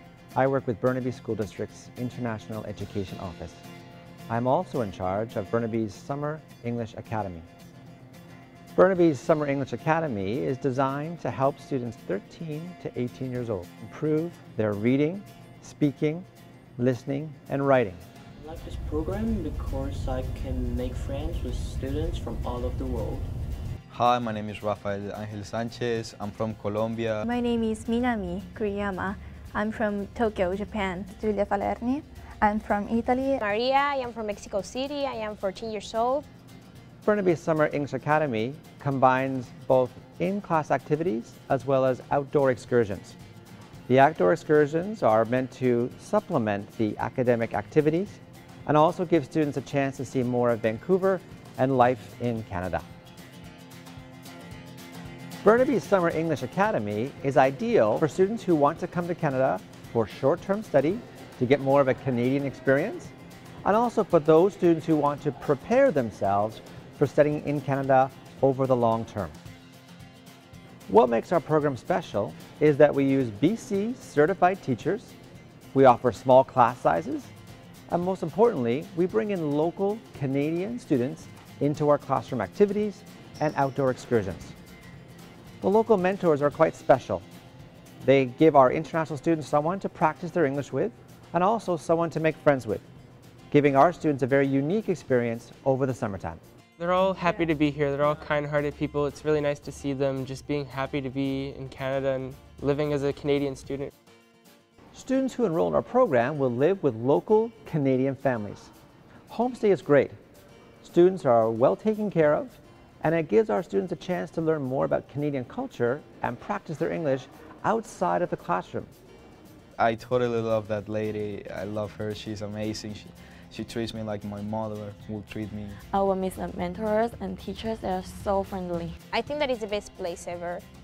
I work with Burnaby School District's International Education Office. I'm also in charge of Burnaby's Summer English Academy. Burnaby's Summer English Academy is designed to help students 13 to 18 years old improve their reading, speaking, listening, and writing. I like this program because I can make friends with students from all over the world. Hi, my name is Rafael Angel Sanchez. I'm from Colombia. My name is Minami Kuriyama. I'm from Tokyo, Japan. Giulia Falerni. I'm from Italy. Maria, I am from Mexico City. I am 14 years old. Burnaby Summer English Academy combines both in-class activities as well as outdoor excursions. The outdoor excursions are meant to supplement the academic activities and also give students a chance to see more of Vancouver and life in Canada. Burnaby's Summer English Academy is ideal for students who want to come to Canada for short-term study to get more of a Canadian experience, and also for those students who want to prepare themselves for studying in Canada over the long term. What makes our program special is that we use BC certified teachers, we offer small class sizes, and most importantly, we bring in local Canadian students into our classroom activities and outdoor excursions. The local mentors are quite special. They give our international students someone to practice their English with and also someone to make friends with, giving our students a very unique experience over the summertime. They're all happy to be here. They're all kind-hearted people. It's really nice to see them just being happy to be in Canada and living as a Canadian student. Students who enroll in our program will live with local Canadian families. Homestay is great. Students are well taken care of and it gives our students a chance to learn more about Canadian culture and practice their English outside of the classroom. I totally love that lady. I love her. She's amazing. She, she treats me like my mother would treat me. Our miss mentors and teachers they are so friendly. I think that is the best place ever,